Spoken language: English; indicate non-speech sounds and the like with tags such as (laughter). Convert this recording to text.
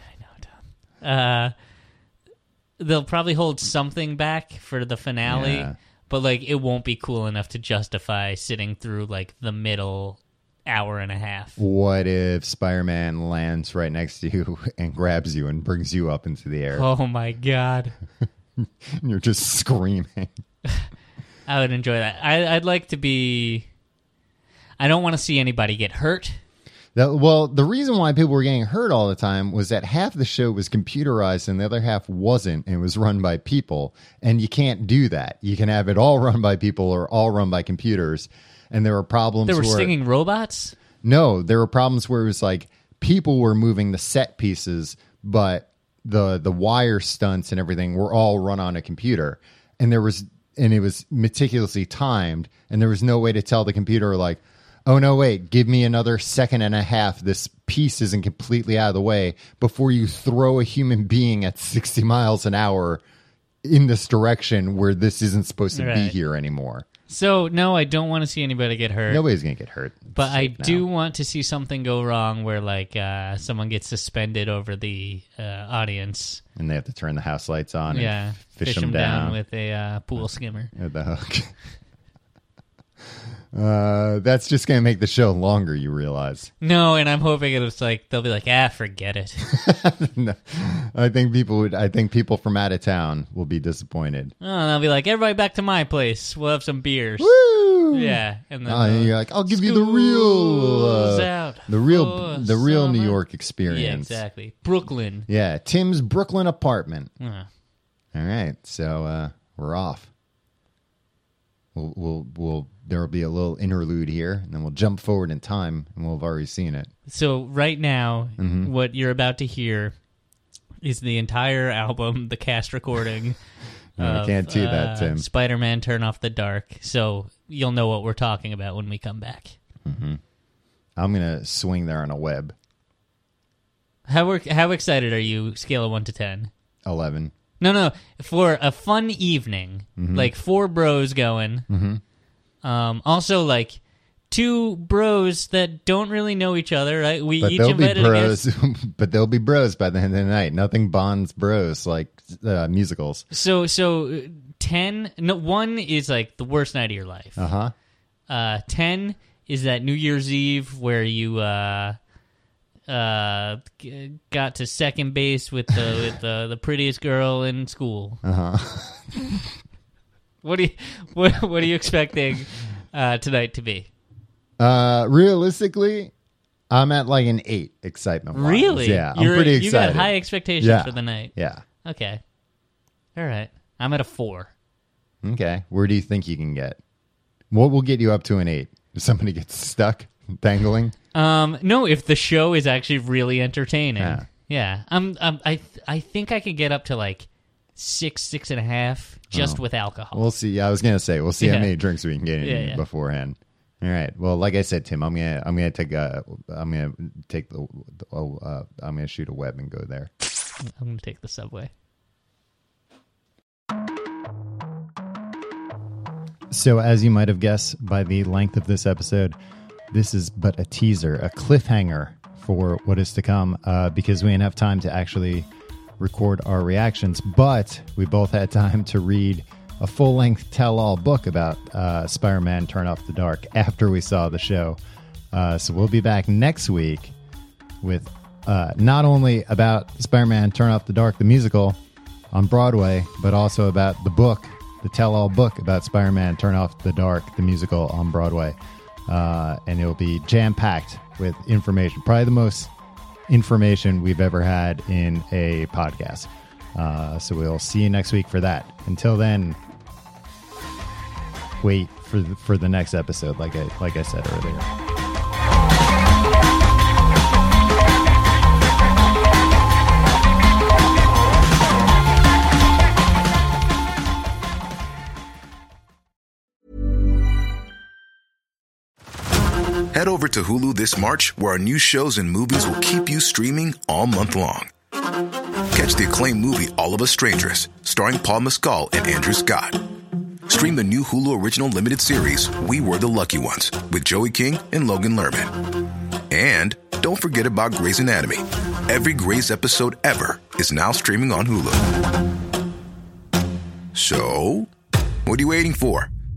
(laughs) they'll probably hold something back for the finale, Yeah. but like it won't be cool enough to justify sitting through like the middle hour and a half. What if Spider-Man lands right next to you (laughs) and grabs you and brings you up into the air? Oh my god. And you're just screaming. I would enjoy that. I, I'd like to be. I don't want to see anybody get hurt. The, well, the reason why people were getting hurt all the time was that half the show was computerized and the other half wasn't, and it was run by people. And you can't do that. You can have it all (laughs) run by people or all run by computers. And there were problems. They were where, singing robots. No, there were problems where it was like people were moving the set pieces, but the the wire stunts and everything were all run on a computer, and there was and it was meticulously timed, and there was no way to tell the computer like, oh no, wait, give me another second and a half. This piece isn't completely out of the way before you throw a human being at sixty miles an hour in this direction where this isn't supposed to be Right. here anymore. So no, I don't want to see anybody get hurt. Nobody's gonna get hurt. But I now. do want to see something go wrong where like uh, someone gets suspended over the uh, audience. and they have to turn the house lights on yeah, and fish, them down, with a uh, pool skimmer. with the hook. (laughs) uh, that's just going to make the show longer, you realize. (laughs) No, and I'm hoping it was like they'll be like, ah, forget it. No. I think people would. I think people from out of town will be disappointed. oh, and I'll be like, everybody back to my place. We'll have some beers. Woo! Yeah, and then Oh, and you're like, I'll give you the real, School's uh, out the real, for the real New summer. York Oh, yeah, experience. exactly. Brooklyn. Yeah, Tim's Brooklyn apartment. Uh, All right, so uh, we're off. We'll, we'll, we'll. There will be a little interlude here, and then we'll jump forward in time, and we'll have already seen it. So right now, Mm-hmm. what you're about to hear is the entire album, the (laughs) cast recording. uh, No, we can't do that, Tim. Spider-Man: Turn Off the Dark. So you'll know what we're talking about when we come back. I'm gonna swing there on a web. How er- how excited are you? Scale of one to ten. Eleven. No, no, for a fun evening, Mm-hmm. like four bros going. Um, also, like two bros that don't really know each other. Right? We But each they'll be invited a guest. bros. (laughs) but they'll be bros by the end of the night. Nothing bonds bros like uh, musicals. So so uh, ten no one is like the worst night of your life. Uh huh. Uh ten is that New Year's Eve where you uh uh g- got to second (laughs) base with the with the, the prettiest girl in school. Uh-huh. (laughs) what do you what what are you expecting uh tonight to be? Uh, realistically, I'm at like an eight excitement. wise. Really? Yeah, I'm You're- pretty excited. You got high expectations Yeah. for the night. yeah. Okay. All right. I'm at a 4. Okay. Where do you think you can get? What will get you up to an eight? If somebody gets stuck dangling? Um, no, if the show is actually really entertaining, Yeah. yeah, I'm, I'm, I, th- I think I could get up to like six, six and a half, just with alcohol. We'll see. I was gonna say we'll see how Yeah. many drinks we can get in Yeah, yeah. beforehand. All right. Well, like I said, Tim, I'm gonna I'm gonna take uh I'm gonna take the, the oh, uh, I'm gonna shoot a web and go there. I'm gonna take the subway. So, as you might have guessed by the length of this episode, this is but a teaser, a cliffhanger for what is to come, uh, because we didn't have time to actually record our reactions, but we both had time to read a full length tell all book about uh, Spider Man Turn Off the Dark after we saw the show. Uh, so, we'll be back next week with uh, not only about Spider Man Turn Off the Dark, the musical on Broadway, but also about the book, the tell all book about Spider Man Turn Off the Dark, the musical on Broadway. Uh, and it'll be jam packed with information, probably the most information we've ever had in a podcast. Uh, so we'll see you next week for that. Until then, wait for the, for the next episode, like I like I said earlier. Head over to Hulu this March, where our new shows and movies will keep you streaming all month long. Catch the acclaimed movie All of Us Strangers, starring Paul Mescal and Andrew Scott. Stream the new Hulu original limited series We Were the Lucky Ones with Joey King and Logan Lerman. And don't forget about Grey's Anatomy. Every Grey's episode ever is now streaming on Hulu. So, what are you waiting for?